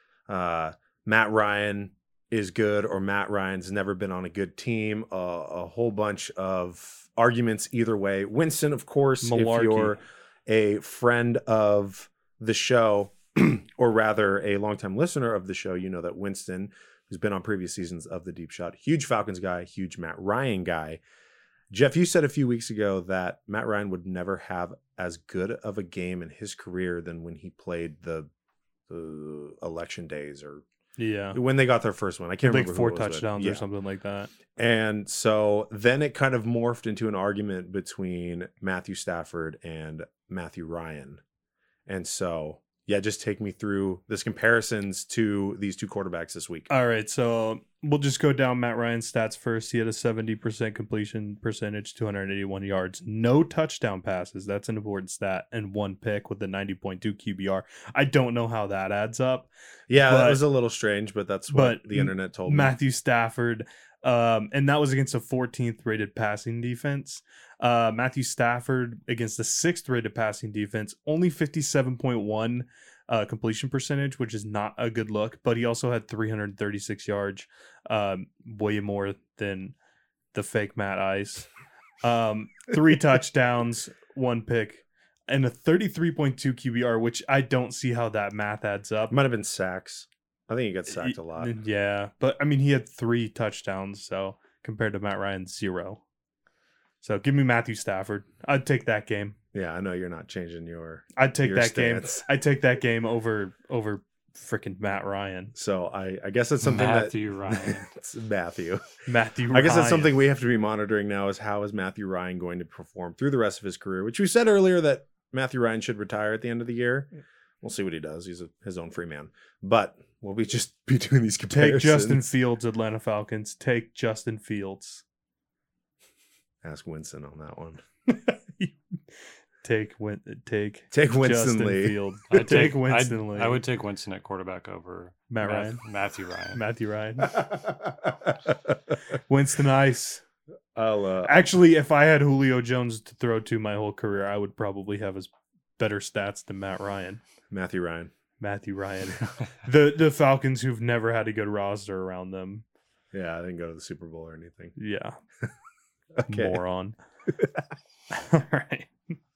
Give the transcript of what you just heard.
Uh, Matt Ryan is good, or Matt Ryan's never been on a good team. Uh, a whole bunch of arguments either way. Winston, of course, if you're Malarkey. a friend of the show, or rather a longtime listener of the show, you know that Winston, who's been on previous seasons of The Deep Shot, huge Falcons guy, huge Matt Ryan guy. Jeff, you said a few weeks ago that Matt Ryan would never have as good of a game in his career than when he played the uh, election days or Yeah, when they got their first one. I can't like remember who four it was with. touchdowns Yeah. or something like that. And so then it kind of morphed into an argument between Matthew Stafford and Matthew Ryan. And so, yeah, just take me through this comparisons to these two quarterbacks this week. All right, so we'll just go down Matt Ryan's stats first. He had a 70% completion percentage, 281 yards, no touchdown passes. That's an important stat, and one pick with a 90.2 QBR. I don't know how that adds up. yeah, that but- was a little strange, but that's what but the internet told me. Matthew Stafford, um, and that was against a 14th rated passing defense. Uh, Matthew Stafford against the sixth rated passing defense, only 57.1 uh, completion percentage, which is not a good look. But he also had 336 yards, um, way more than the fake Matt Ice. Um, three touchdowns, one pick, and a 33.2 QBR, which I don't see how that math adds up. Might have been sacks. I think he got sacked a lot. Yeah, but I mean, he had three touchdowns, so compared to Matt Ryan, zero. So give me Matthew Stafford. I'd take that game. Yeah, I know you're not changing your. I'd take Your that stance. game. I'd take that game over over freaking Matt Ryan, So I, I guess that's something Matthew that Ryan. It's Matthew. Matthew. I guess that's Ryan. something we have to be monitoring now is how is Matthew Ryan going to perform through the rest of his career, which we said earlier that Matthew Ryan should retire at the end of the year. We'll see what he does. He's a, his own free man. But we'll be just be doing these Take comparisons. Justin Fields, Atlanta Falcons. Take Justin Fields. Ask Winston on that one. Take Win. Take Take Winston Justin Lee. Field. I take, take Winston Lee. I would take Winston at quarterback over Matt Math- Ryan. Matthew Ryan. Matthew Ryan. I'll, Winston Ice. uh, Actually, if I had Julio Jones to throw to my whole career, I would probably have his better stats than Matt Ryan. Matthew Ryan. Matthew Ryan. the the Falcons who've never had a good roster around them. Yeah, I didn't go to the Super Bowl or anything. Yeah. Okay. Moron. All right.